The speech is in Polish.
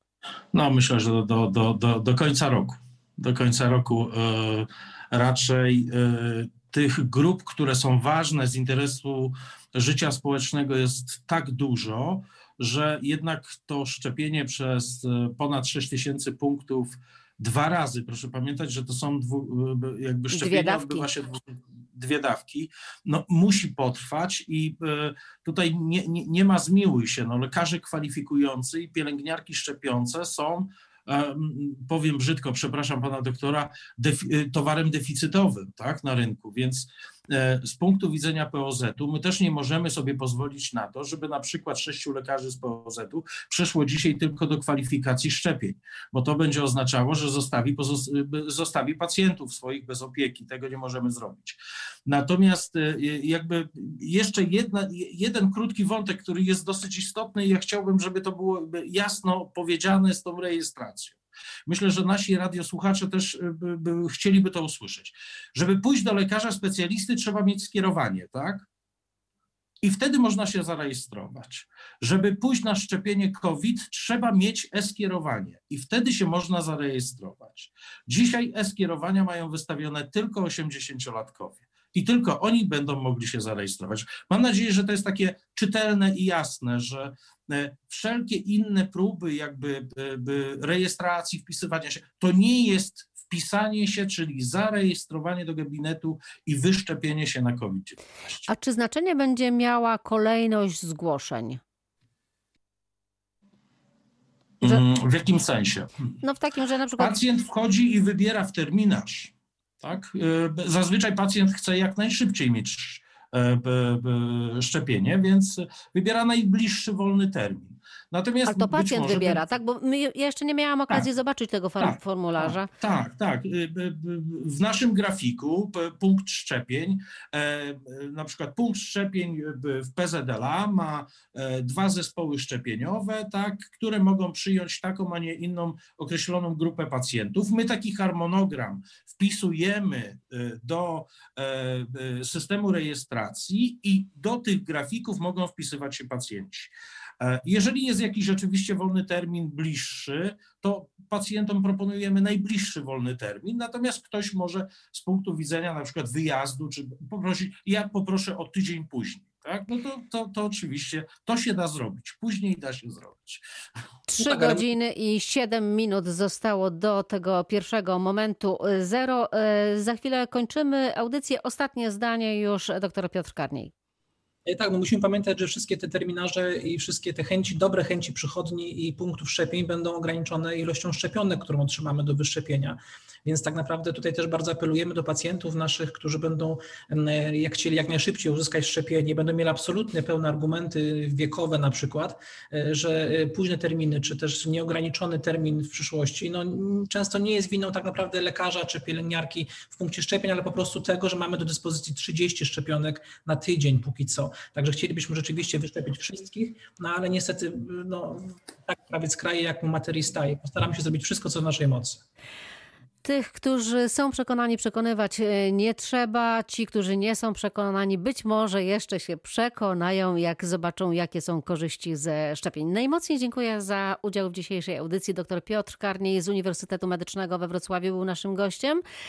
No myślę, że do, do, do, do, końca roku. Do końca roku e, raczej tych grup, które są ważne z interesu życia społecznego jest tak dużo, że jednak to szczepienie przez ponad 6 tysięcy punktów dwa razy. Proszę pamiętać, że to są dwu, jakby szczepienia odbywa się dwie dawki. No, musi potrwać i e, tutaj nie, nie, nie ma zmiłuj się. No, lekarze kwalifikujący i pielęgniarki szczepiące są powiem brzydko, przepraszam pana doktora, defi towarem deficytowym tak, na rynku, więc z punktu widzenia POZ-u my też nie możemy sobie pozwolić na to, żeby na przykład sześciu lekarzy z POZ-u przeszło dzisiaj tylko do kwalifikacji szczepień, bo to będzie oznaczało, że zostawi, zostawi pacjentów swoich bez opieki. Tego nie możemy zrobić. Natomiast e, jakby jeszcze jedna, jeden krótki wątek, który jest dosyć istotny i ja chciałbym, żeby to było jasno powiedziane z tą rejestracją. Myślę, że nasi radiosłuchacze też y, by, by, chcieliby to usłyszeć. Żeby pójść do lekarza specjalisty, trzeba mieć skierowanie, tak? I wtedy można się zarejestrować. Żeby pójść na szczepienie COVID, trzeba mieć e-skierowanie i wtedy się można zarejestrować. Dzisiaj e-skierowania mają wystawione tylko 80-latkowie i tylko oni będą mogli się zarejestrować. Mam nadzieję, że to jest takie czytelne i jasne, że e, wszelkie inne próby jakby e, rejestracji, wpisywania się, to nie jest wpisanie się, czyli zarejestrowanie do gabinetu i wyszczepienie się na COVID-19. A czy znaczenie będzie miała kolejność zgłoszeń? Że... Mm, w jakim sensie? No w takim, że na przykład... Pacjent wchodzi i wybiera w terminarz tak? E, zazwyczaj pacjent chce jak najszybciej mieć e, szczepienie, więc wybiera najbliższy wolny termin. Natomiast Ale to pacjent wybiera, ten- tak? Bo my, ja jeszcze nie miałam okazji zobaczyć tego Tak, formularza. Tak, tak, tak. Y, y, y, W naszym grafiku punkt szczepień, e, na przykład punkt szczepień w PZLA ma e, dwa zespoły szczepieniowe, tak, które mogą przyjąć taką, a nie inną określoną grupę pacjentów. My taki harmonogram wpisujemy do e, systemu rejestracji i do tych grafików mogą wpisywać się pacjenci. E, Jeżeli jest jakiś rzeczywiście wolny termin bliższy, to pacjentom proponujemy najbliższy wolny termin, natomiast ktoś może z punktu widzenia na przykład wyjazdu, czy poprosić, ja poproszę o tydzień później. Tak? No to, to, to oczywiście to się da zrobić. Później da się zrobić. Trzy tak, ale- godziny i siedem minut zostało do tego pierwszego momentu y, zero. Y, Za chwilę kończymy audycję. Ostatnie zdanie już doktor Piotr Karniej. E, Tak, no musimy pamiętać, że wszystkie te terminarze i wszystkie te chęci, dobre chęci przychodni i punktów szczepień będą ograniczone ilością szczepionek, którą otrzymamy do wyszczepienia. Więc tak naprawdę tutaj też bardzo apelujemy do pacjentów naszych, którzy będą, em, jak chcieli jak najszybciej uzyskać szczepienie, będą mieli absolutnie pełne argumenty wiekowe na przykład, e, że e, późne terminy, czy też nieograniczony termin w przyszłości, no często nie jest winą tak naprawdę lekarza czy pielęgniarki w punkcie szczepień, ale po prostu tego, że mamy do dyspozycji 30 szczepionek na tydzień póki co. Także chcielibyśmy rzeczywiście wyszczepić wszystkich, no ale niestety no, tak z kraje jak mu materii staje. Postaramy się zrobić wszystko, co w naszej mocy. Tych, którzy są przekonani, przekonywać e, nie trzeba. Ci, którzy nie są przekonani, być może jeszcze się przekonają, jak zobaczą, jakie są korzyści ze szczepień. Najmocniej dziękuję za udział w dzisiejszej audycji. Dr Piotr Karniej z Uniwersytetu Medycznego we Wrocławiu był naszym gościem.